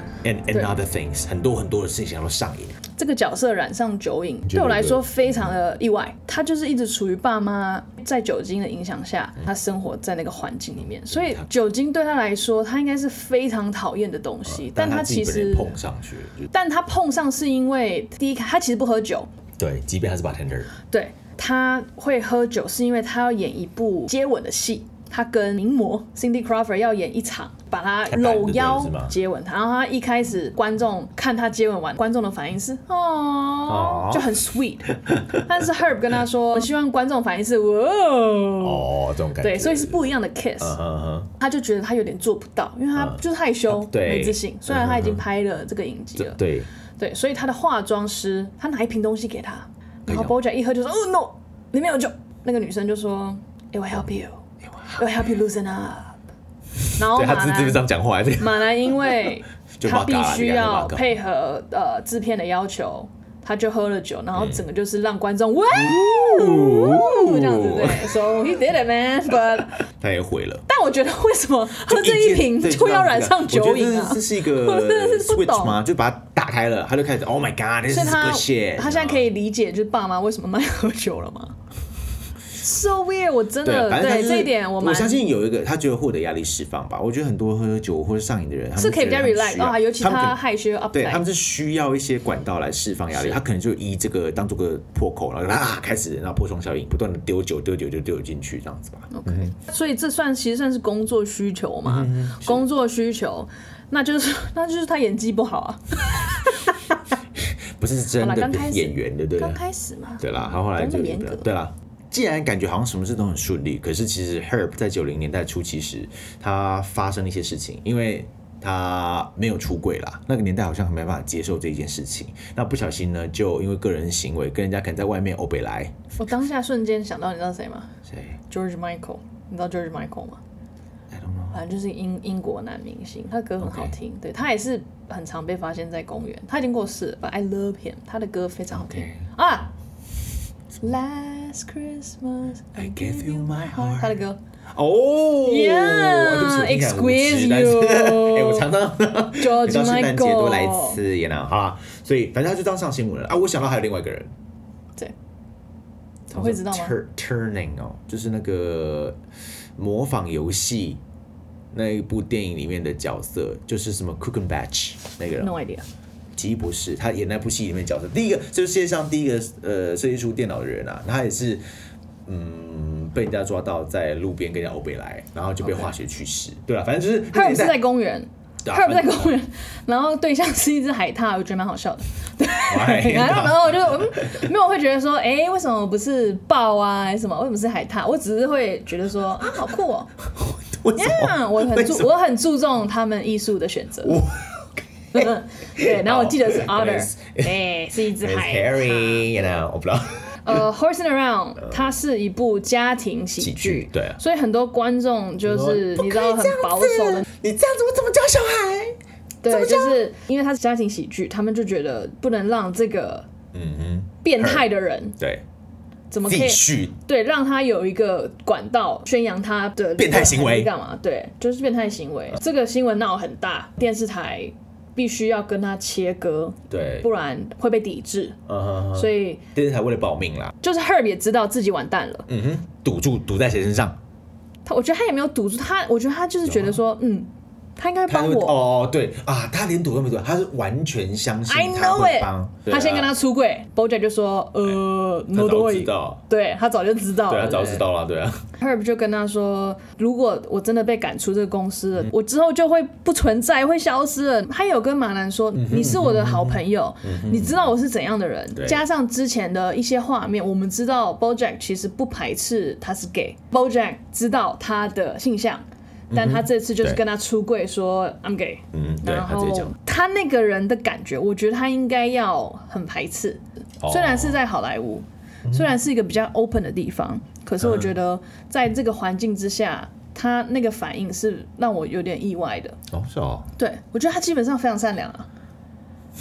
，and and 对 other things，很多很多的事情然后上瘾。这个角色染上酒瘾，觉得对我来说非常的意外。他就是一直处于爸妈在酒精的影响下，他生活在那个环境里面，所以酒精对他来说，他应该是非常讨厌的东西。但啊他他自己其本人实，碰上去了，就但他碰上是因为第一，他其实不喝酒，对，即便他是 bartender，对，他会喝酒是因为他要演一部接吻的戏，他跟名模 Cindy Crawford 要演一场，把他搂腰是吗接吻他。然后他一开始观众看他接吻完，观众的反应是哦，就很 sweet。但是 Herb 跟他说，我希望观众反应是哇哦。哦，这种感觉，对，所以是不一样的 kiss，、嗯哼哼，他就觉得他有点做不到，因为他就是害羞、对没自信。虽然他已经拍了这个影集了，对，对，所以他的化妆师他拿一瓶东西给他，然后哎 BoJack 一喝就说：“哦 no，里面有酒。”那个女生就说：“It will help you, it will help you loosen up。”然后对他马只是这来样讲话，这个马来因为 就他骂必嘎啦须这个要骂嘎配合呃制片的要求，他就喝了酒，然嗯后整个就是让观众哇哦这样子对，So he did it man, but 他也毁了。但我觉得为什么喝这一件瓶对就要染上酒瘾我觉得啊这？这是一 我真个的是不 switch 懂吗？就把它打开了，他就开始 Oh my God，this 所以 is 他 good shit。他现在可以理解就是爸妈为什么卖喝酒了吗？So weird，我真对啊，的反正他嗯对就是这一点我我蛮相信有一个他觉得获得压力释放吧。我觉得很多喝酒或者上瘾的人，他们是可以比觉较得他们需 relax 要啊，尤其们可他能害羞 up 对他们 t 是需要一些管道来释放压力，他可能就以这个当做个破口，然后啊开始，然后破窗效应，不断的丢酒丢酒丢丢进去这样子吧。 OK，所以这算其实算是工作需求嘛，嗯工作需求，那就是 那就是他演技不好啊，不是真好啦的刚开始演员，对不对？刚开始嘛，对啦，他后来不就用那么严格对啦。既然感觉好像什么事都很顺利，可是其实 Herb 在九零年代初期时，他发生了一些事情，因为他没有出柜啦，那个年代好像很没办法接受这一件事情。那不小心呢，就因为个人行为跟人家可能在外面欧北来，我当下瞬间想到你知道谁吗谁？George Michael，你知道 George Michael 吗？ I don't know，反正就是英英国男明星，他歌很好 OK 听对他也是很常被发现在公园。他已经过世了，But I love him，他的歌非常好听 OK 啊。Last Christmas I gave you my heart 他的歌哦 Yeah，对不起我听起来很无 excuse 知但是 you Oh 哎，我常常每 George 到圣诞节都来一 Michael，次，也呢，好啦，所以反正他就当上新闻了啊。我想到还有另外一个人，对，我会知道吗 Tur-？Turning 哦，就是那个模仿游戏那一部电影里面的角色，就是什么 Cook and Batch 那个人？No idea。奇异博士，他演那部戏里面的角色，第一个就是世界上第一个呃设计出电脑的人啊，他也是嗯被人家抓到在路边跟人家欧北来，然后就被化学驱使。对了，反正就是那他不是个在年公园，代他不是在公园，然后对象是一只海獭，我觉得蛮好笑的。对 啊然后，反然正后我就嗯，没有我会觉得说，哎、为什么不是豹啊，还是什么？为什么是海獭？我只是会觉得说，啊，好酷哦、 为 什么？嗯， 我为很什注么我很注重他们艺术的选择。 对，然后我记得是好 otter， Yes 哎，是一只 It's 海獭。 Harry，you know，我不知道。 呃，《Horsing Around》它是一部家庭喜嗯喜剧剧，对啊所以很多观众就是说你知道很保守的，你这样子我怎么教小孩？对，就是因为它是家庭喜剧，他们就觉得不能让这个嗯哼，变态的人对，怎么可以继续对，让他有一个管道宣扬他的变态行为还是干嘛？对，就是变态行为。这个新闻闹很大，电视台必须要跟他切割，对不，然会被抵制。嗯哼哼，所以电视台为了保命啦，就是 Herb 也知道自己完蛋了，嗯哼，赌注赌在谁身上？他我觉得他也没有堵住他，我觉得他就是觉得说，嗯，他应该会他帮会我。哦，对啊，他连赌都没赌，他是完全相信 I 他 know 会 it，、帮。对啊他先跟他出柜，Bojack 就说，呃他，No 早 way，知道，对他早就知道了，对他早对知道了，对啊， Herb 就跟他说：“如果我真的被赶出这个公司嗯了，我之后就会不存在，会消失了。”他有跟马兰嗯说：“你是我的好朋友，你知道我是怎样的人。对”加上之前的一些画面，我们知道 BoJack 其实不排斥他是 gay，BoJack 知道他的性向，但他这次就是嗯对跟他出柜说 “I'm gay”，嗯，对然他后直接讲，他那个人的感觉，我觉得他应该要很排斥。哦虽然是在好莱坞，虽然是一个比较 open 的地方，可是我觉得在这个环境之下，他那个反应是让我有点意外的。哦是哦，对我觉得他基本上非常善良啊，